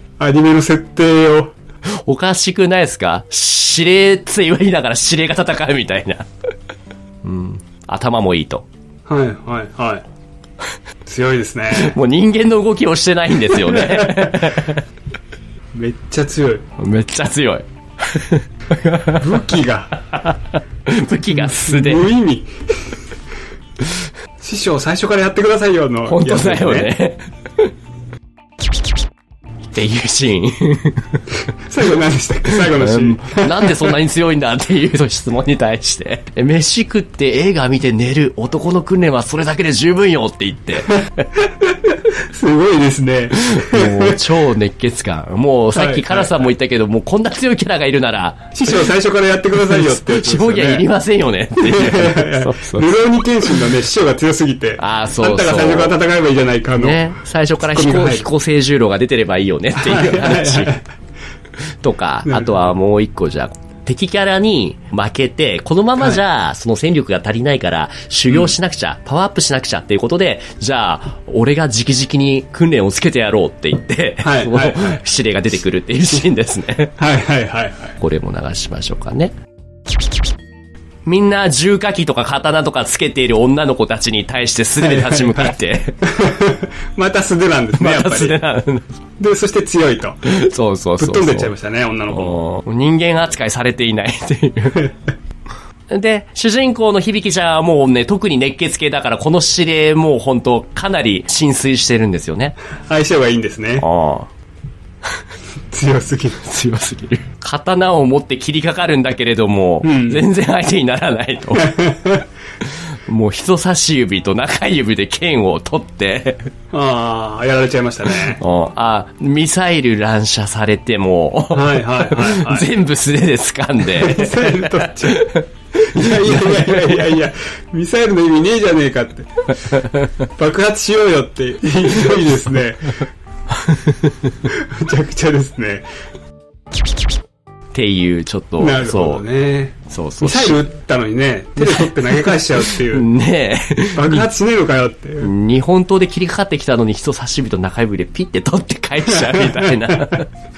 アニメの設定を。おかしくないですか指令って言いながら指令が戦うみたいな。うん。頭もいいと。はい、はい、はい。強いですね。もう人間の動きをしてないんですよね。 めっちゃ強い。 めっちゃ強い。武器 が。武器が素手。無意味。 師匠最初からやってくださいよの、ね、本当だよね。っていうシーン最後何でしたっけ最後のシーン。なんでそんなに強いんだっていう質問に対して。飯食って映画見て寝る男の訓練はそれだけで十分よって言って。すごいです ね。もう超熱血感。もうさっきカラさんも言ったけど、もうこんな強いキャラがいるなら。師匠最初からやってくださいよって、ね。。しぼぎはいりませんよねっていう そうそう。無論に剣心のね、師匠が強すぎて。ああ、そうそう。あんたが最初から戦えばいいじゃないかの。ね。最初から飛行、飛行性重量が出てればいいよねっていう話。とか、あとはもう一個じゃあ、敵キャラに負けて、このままじゃ、はい、その戦力が足りないから、修行しなくちゃ、うん、パワーアップしなくちゃっていうことで、じゃあ、俺が直々に訓練をつけてやろうって言って、はい、 はいはい、指令が出てくるっていうシーンですね。 はいはいはい、はい。これも流しましょうかね。みんな重火器とか刀とかつけている女の子たちに対して素手で立ち向かって。また素手なんですね、 やっぱり。素手なんです。で、そして強いと。そうそうそうぶっ飛んでっちゃいましたね、女の子人間扱いされていないっていう。 で、主人公の響ちゃんはもうね、特に熱血系だから、この指令もう本当かなり浸水してるんですよね。相性がいいんですね。ああ。強すぎる。強すぎる。刀を持って切りかかるんだけれども、うん、全然相手にならないと。 もう人差し指と中指で剣を取ってああ、やられちゃいました ね。ああ、ミサイル乱射されても はいはいはい、はい、全部素手で掴んで。ミサイル取っちゃう。いやいやいやいやいや、ミサイルの意味ねえじゃねえかって。爆発しようよって言いたいですね。むちゃくちゃですね。っていう、ちょっと、なるほどね。そうそうミサイル撃ったのにね、手で取って投げ返しちゃうっていう。ね。え。爆発しねえのかよっていう日本刀で切りかかってきたのに人差し指と中指でピッて取って返しちゃうみたいな。 なる